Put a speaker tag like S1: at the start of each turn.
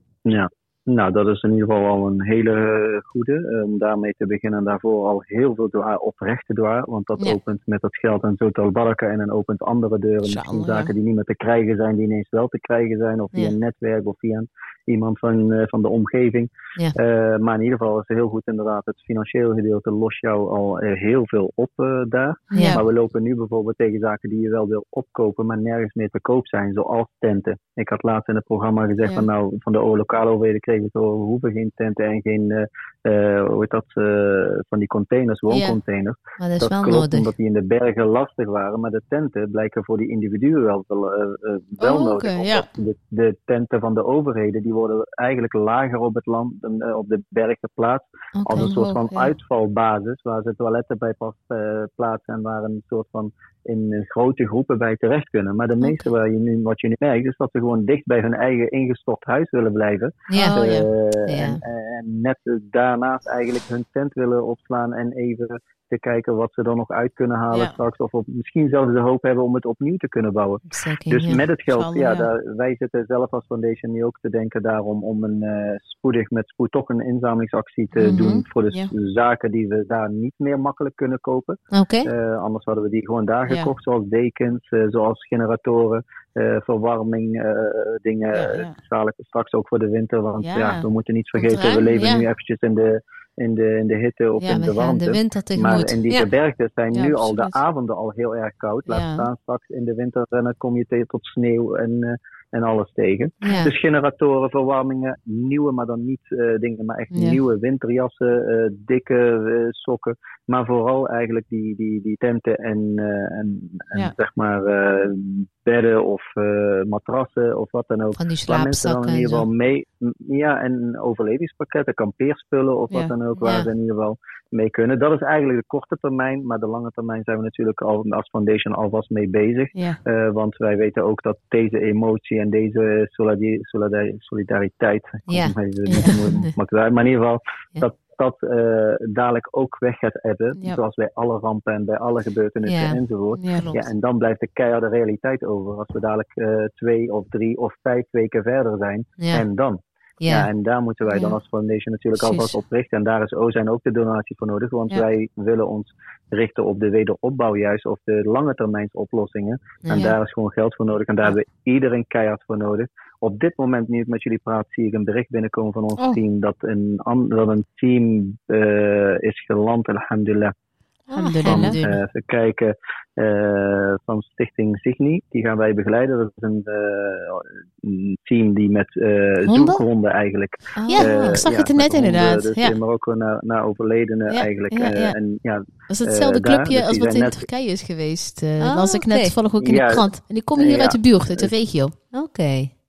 S1: ja. Nou, dat is in ieder geval al een hele goede. Om daarmee te beginnen. En daarvoor al heel veel dua, oprechte dua. Want dat
S2: Ja.
S1: opent met dat geld en totaal baraka. En dan opent andere deuren. Misschien zaken die niet meer te krijgen zijn, die ineens wel te krijgen zijn. Of via
S2: Ja.
S1: een netwerk of via een- iemand van, eh, van de omgeving.
S2: Ja.
S1: Eh, maar in ieder geval is het heel goed inderdaad. Het financiële gedeelte lost jou al eh, heel veel op daar.
S2: Ja.
S1: Maar we lopen nu bijvoorbeeld tegen zaken die je wel wil opkopen, maar nergens meer te koop zijn, zoals tenten. Ik had laatst in het programma gezegd
S3: Ja.
S1: van nou, van de lokale overheden kregen we hoeven geen tenten en geen, hoe heet dat, van die containers, wooncontainers.
S2: Maar dat is
S1: Dat
S2: wel
S1: klopt,
S2: nodig.
S1: omdat die in de bergen lastig waren, maar de tenten blijken voor die individuen wel, wel, wel
S3: Oh,
S1: nodig. de, de tenten van de overheden, die worden eigenlijk lager op het land, eh, op de berg geplaatst als een soort van
S3: ja.
S1: uitvalbasis, waar ze toiletten bij pas eh, plaatsen en waar een soort van in eh, grote groepen bij terecht kunnen. Maar de meeste waar je nu, wat je nu merkt, is dat ze gewoon dicht bij hun eigen ingestort huis willen blijven.
S2: Ja.
S3: Oh, ja.
S1: Eh,
S2: Ja.
S1: en, en net daarnaast eigenlijk hun tent willen opslaan en even te kijken wat ze er nog uit kunnen halen straks. Of op, misschien zelfs de hoop hebben om het opnieuw te kunnen bouwen. Dus met het geld,
S3: Zal,
S1: ja. Daar, wij zitten zelf als foundation nu ook te denken daarom om een eh, spoedig met spoed toch een inzamelingsactie te
S2: Mhm,
S1: doen voor de zaken die we daar niet meer makkelijk kunnen kopen. Eh, anders hadden we die gewoon daar
S3: Ja.
S1: zoals dekens, eh, zoals generatoren, eh, verwarming, eh, dingen.
S3: Ja, ja.
S1: straks ook voor de winter, want
S3: Ja.
S1: we moeten niet vergeten, we leven nu eventjes in de, in de, in de hitte of in de warmte.
S2: de winter
S1: Maar in die
S2: ja.
S1: gebergten zijn nu al de avonden al heel erg koud. Laat staan straks in de winter en dan kom je tot sneeuw en, en alles tegen.
S2: Ja.
S1: Dus generatoren, verwarmingen, nieuwe, maar dan niet eh, dingen, maar echt
S3: Ja.
S1: nieuwe winterjassen, eh, dikke eh, sokken. Maar vooral eigenlijk die, die, die tenten en, en, en zeg maar bedden of matrassen of wat dan ook.
S2: Van die
S1: Waar mensen dan
S2: slaapzakken
S1: in ieder geval mee, ja, en overlevingspakketten, kampeerspullen of
S3: Ja.
S1: wat dan ook, waar
S2: Ja.
S1: ze in ieder geval mee kunnen. Dat is eigenlijk de korte termijn, maar de lange termijn zijn we natuurlijk al als foundation alvast mee bezig.
S3: Ja.
S1: Eh, want wij weten ook dat deze emotie en deze solidari- solidari- solidariteit, maar in ieder geval, dat dat eh, dadelijk ook weg gaat ebben, zoals bij alle rampen en bij alle gebeurtenissen
S2: Ja.
S1: enzovoort.
S3: Ja.
S1: En dan blijft de keiharde realiteit over als we dadelijk eh, twee of drie of vijf weken verder zijn.
S2: Ja.
S1: En dan? Ja.
S2: ja.
S1: en daar moeten wij dan
S3: Ja.
S1: als foundation natuurlijk
S3: Precies.
S1: alvast op richten. En daar is, oh, zijn ook de donatie voor nodig, want
S3: Ja.
S1: wij willen ons richten op de wederopbouw juist, of de lange termijns oplossingen. En daar is gewoon geld voor nodig en daar hebben we iedereen keihard voor nodig. Op dit moment, nu ik met jullie praat, zie ik een bericht binnenkomen van ons
S3: Oh.
S1: team dat een, dat een team eh, is geland, alhamdulillah.
S3: Alhamdulillah.
S1: Van, eh, even kijken, eh, van Stichting Signi. Die gaan wij begeleiden. Dat is een, eh, een team die met eh
S3: Honden?
S1: zoekhonden eigenlijk.
S3: Ja,
S1: eh,
S3: ik zag
S1: ja,
S3: het er net
S1: honden,
S3: inderdaad.
S1: Dus
S3: Ja.
S1: in Marokko naar, naar overledenen
S3: Ja,
S1: eigenlijk. eh, en ja,
S3: Dat is hetzelfde
S1: daar,
S3: clubje
S1: dus
S3: als wat in
S1: net-
S3: Turkije is geweest. eh
S2: Ah,
S3: las ik net toevallig ook in
S1: Ja.
S3: de krant. En die komen hier
S1: Ja.
S3: uit de buurt, uit de regio.
S2: Oké.